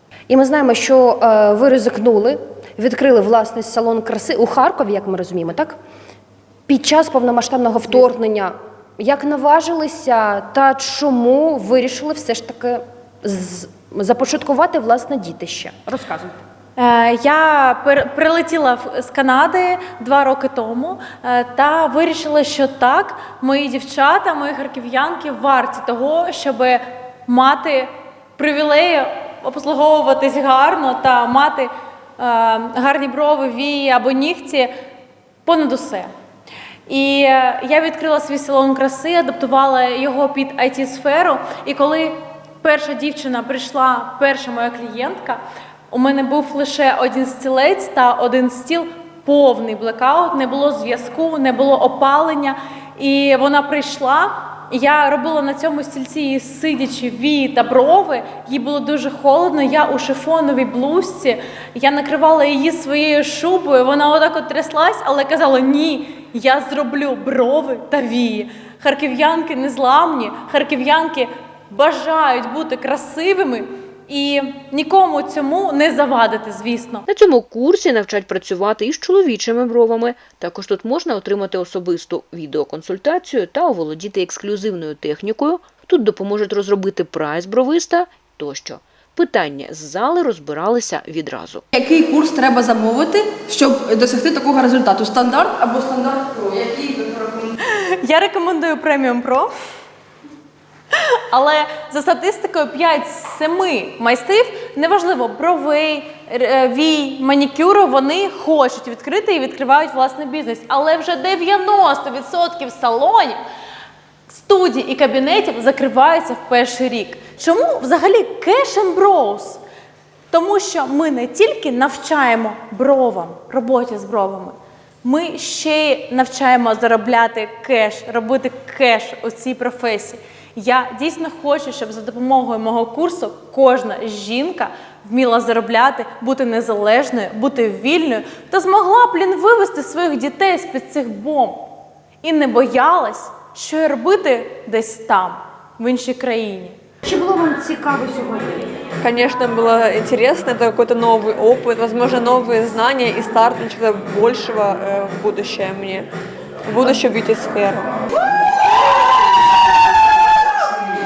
І ми знаємо, що е, ви ризикнули, відкрили власний салон краси у Харкові, як ми розуміємо, так? Під час повномасштабного вторгнення. Як наважилися та чому вирішили все ж таки започаткувати власне дітище? Розказуйте. Я прилетіла з Канади два роки тому е, та вирішила, що так, мої дівчата, мої харків'янки варті того, щоб мати привілеї обслуговуватись гарно та мати е, гарні брови, вії або нігті понад усе. І е, я відкрила свій салон краси, адаптувала його під it сферу І коли перша дівчина прийшла, перша моя клієнтка, у мене був лише один стілець та один стіл, повний блекаут, не було зв'язку, не було опалення. І вона прийшла. Я робила на цьому стільці сидячи вії та брови. Їй було дуже холодно. Я у шифоновій блузці. Я накривала її своєю шубою. Вона отак от тряслась, але казала: ні, я зроблю брови та вії. Харків'янки незламні, харків'янки бажають бути красивими і нікому цьому не завадити, звісно. На цьому курсі навчать працювати із чоловічими бровами. Також тут можна отримати особисту відеоконсультацію та оволодіти ексклюзивною технікою. Тут допоможуть розробити прайс бровиста тощо. Питання з зали розбиралися відразу. Який курс треба замовити, щоб досягти такого результату? Стандарт або стандарт про? Який ви порекомендуєте? Я рекомендую преміум Pro. Але за статистикою 5 з 7 майстрів, неважливо, бровей, р- е, вій, манікюру, вони хочуть відкрити і відкривають власний бізнес. Але вже 90% салонів, студій і кабінетів закриваються в перший рік. Чому взагалі Cash and Bros? Тому що ми не тільки навчаємо бровам, роботі з бровами, ми ще й навчаємо заробляти кеш, робити кеш у цій професії. Я дійсно хочу, щоб за допомогою мого курсу кожна жінка вміла заробляти, бути незалежною, бути вільною та змогла, блін, вивести своїх дітей з-під цих бомб. І не боялась, що робити десь там, в іншій країні. Чи було вам цікаво сьогодні? Конечно, было интересно, это какой-то новый опыт, возможно, новые знания и старт для чего-то большего э, в будущее мне, в будущую бьюти-сферу.